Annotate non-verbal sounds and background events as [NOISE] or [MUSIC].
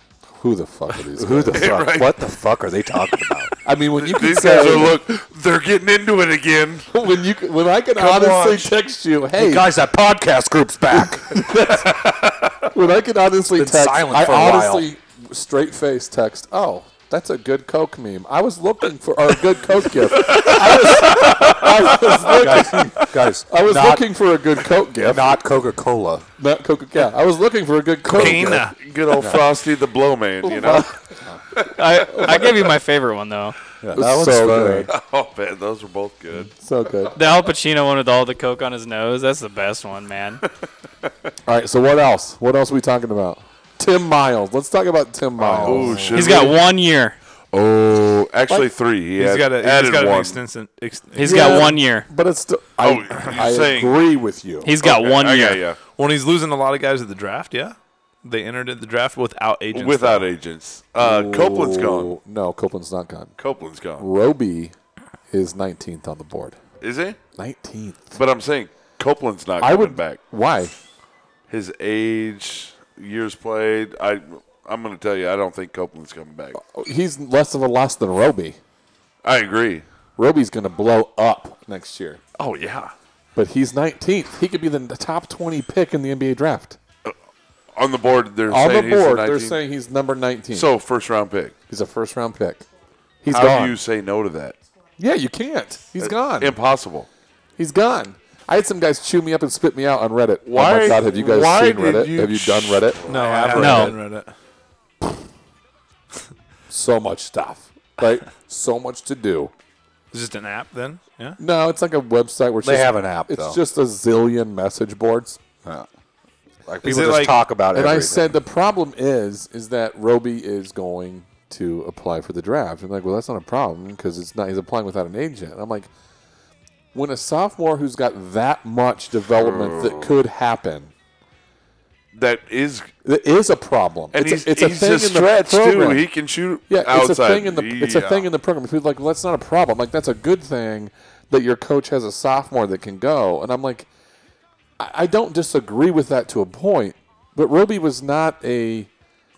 Who the fuck are these? [LAUGHS] who guys? the fuck? What the fuck are they talking about? [LAUGHS] I mean, when you can These guys are say look, they're getting into [LAUGHS] it again. [LAUGHS] when you can- when I can honestly watch. text you, hey, guys, that podcast group's back. [LAUGHS] when I can honestly been text, silent I for a while. honestly straight face text. Oh, that's a good Coke meme. I was looking for or a good Coke [LAUGHS] gift. I was, I was, [LAUGHS] look, [LAUGHS] guys, guys, I was not, looking for a good Coke gift, not, not Coca Cola. Coca. Yeah, I was looking for a good Coke. gift. Cocaine. Good old Frosty the Blow Man, you know. [LAUGHS] I I gave you my favorite one though. Yeah, That was so good. oh man, those were both good. So good. All The Al Pacino one with all the coke on his nose. That's the best one, man. right. So what else? What else are we talking about? Tim Miles. Let's talk about Tim Miles. Oh, shit. He's got one year. Oh, actually three. He He's had got, a, he's added got an one. extension. Ex, He's Yeah. got one year. but it's still. Oh, I, you're I saying- agree with you. He's got one I year. got ya. when he's losing a lot of guys at the draft, yeah. They entered at the draft without agents. Without agents, uh, Copeland's gone. Oh, No, Copeland's not gone. Copeland's gone. Roby is 19th on the board. Is he? 19th. But I'm saying Copeland's not I coming would back. Why? His age, years played. I, I'm going to tell you, I don't think Copeland's coming back. He's less of a loss than Roby. I agree. Roby's going to blow up next year. Oh yeah. But he's 19th. He could be the the top 20 pick in the NBA draft. On the board, they're On the saying he's board, they're 19. saying he's number 19. so first round pick. he's a first round pick. He's How gone. do you say no to that? yeah, you can't. He's gone. Impossible. he's gone. I had some guys chew me up and spit me out on Reddit. oh Why- my god, have you guys why seen did Reddit? you have you done ch- Reddit? No, I haven't No. read it. So much stuff. [LAUGHS] Like so much to do. It's just an app then? Yeah. No, it's like a website where it's They just- have an app, It's though. just a zillion message boards. Like Is people it just like- talk about it. And I said the problem is is that Roby is going to apply for the draft. I'm like, well, that's not a problem because it's not. He's applying without an agent. And I'm like, when a sophomore who's got that much development that could happen, That is, that is a problem. and it's he's, a, it's a he's thing a in stretch the too. program. He can shoot yeah, outside. it's a thing in the it's a Yeah. thing in the program. People are like, well, that's not a problem. Like that's a good thing that your coach has a sophomore that can go. And I'm like, I, I don't disagree with that to a point, but Roby was not a